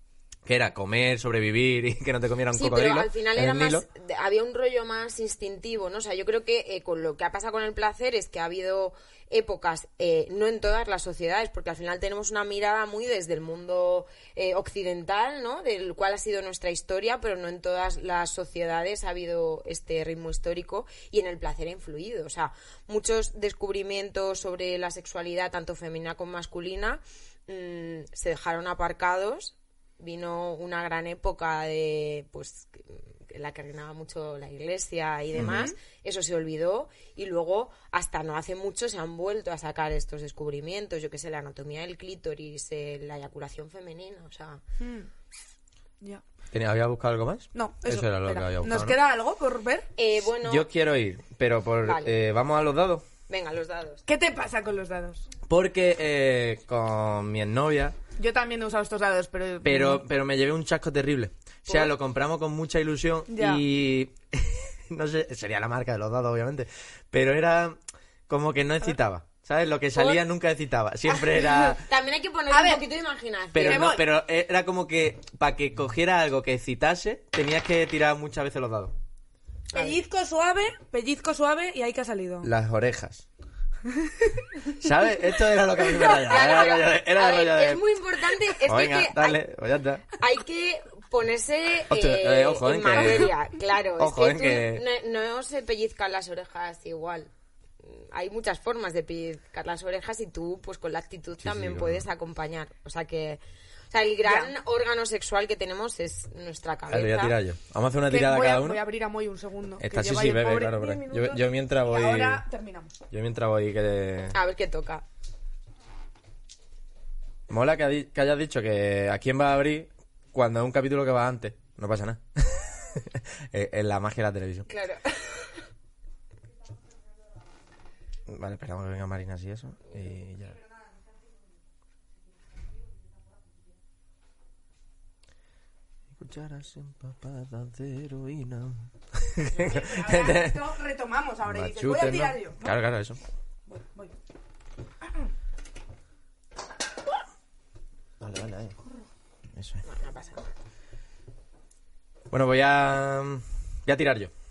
que era comer, sobrevivir y que no te comieran un Sí, cocodrilo. pero al final en era el más, Nilo. de- había un rollo más instintivo, ¿no? O sea, yo creo que eh, con lo que ha pasado con el placer es que ha habido épocas, eh, no en todas las sociedades, porque al final tenemos una mirada muy desde el mundo eh, occidental, ¿no? Del cual ha sido nuestra historia, pero no en todas las sociedades ha habido este ritmo histórico y en el placer ha influido. O sea, muchos descubrimientos sobre la sexualidad, tanto femenina como masculina, mm, se dejaron aparcados vino una gran época de pues en la que reinaba mucho la iglesia y demás, eso se olvidó y luego hasta no hace mucho se han vuelto a sacar estos descubrimientos, yo que sé, la anatomía del clítoris, eh, la eyaculación femenina, o sea, Hmm. Ya. ¿Tenía- ¿Había buscado algo más? No, eso, era lo espera. que había buscado. ¿Nos ¿no? queda algo por ver? eh, bueno, Yo quiero ir, pero por, Vale. eh, vamos a los dados. venga, los dados. ¿Qué te pasa con los dados? Porque eh, con mi novia Yo también he usado estos dados, pero... pero, pero me llevé un chasco terrible. O sea, lo compramos con mucha ilusión Ya. y... no sé, sería la marca de los dados, obviamente. Pero era como que no excitaba. ¿Sabes? Lo que salía nunca excitaba. Siempre era... También hay que poner A un ver. poquito de imaginación. Pero, Me no, voy. pero era como que para que cogiera algo que excitase, tenías que tirar muchas veces los dados. mm, Pellizco suave, pellizco suave y ahí que ha salido. Las orejas. ¿Sabes? Esto era lo que a mí me rayaba. Era, Claro, rollo de- era a ver, rollo de- es muy importante, es Pues que- venga, que hay- dale, pues ya está. hay que ponerse Hostia, eh, eh, ojo, en eh, que- materia, claro. Ojo, es que, eh, tú No, no se pellizcan las orejas igual. Hay muchas formas de pellizcar las orejas y tú, pues con la actitud también puedes acompañar. O sea que... O sea, el gran órgano sexual que tenemos es nuestra Vale, voy a cabeza. tirar yo. Vamos a hacer una Que tirada voy, a, cada uno. voy a abrir a Moy un segundo. que Esta sí, lleva sí, ahí el bebe, pobre claro, 10 pero minutos. yo- yo mientras Y voy- ahora terminamos. Yo mientras voy que... A ver qué toca. Mola que, ha di- que hayas dicho que a quién va a abrir cuando es un capítulo que va antes. No pasa nada. Eh, Es la magia de la televisión. Claro. Vale, esperamos que venga Marina así eso. Y ya. Cucharas empapadas de heroína. Ahora esto retomamos ahora y dices, voy a Machute, tirar ¿no? yo. Claro, claro, eso. Voy. Vale, vale, vale. Eso es. No pasa nada. Bueno, voy a. Voy a tirar yo.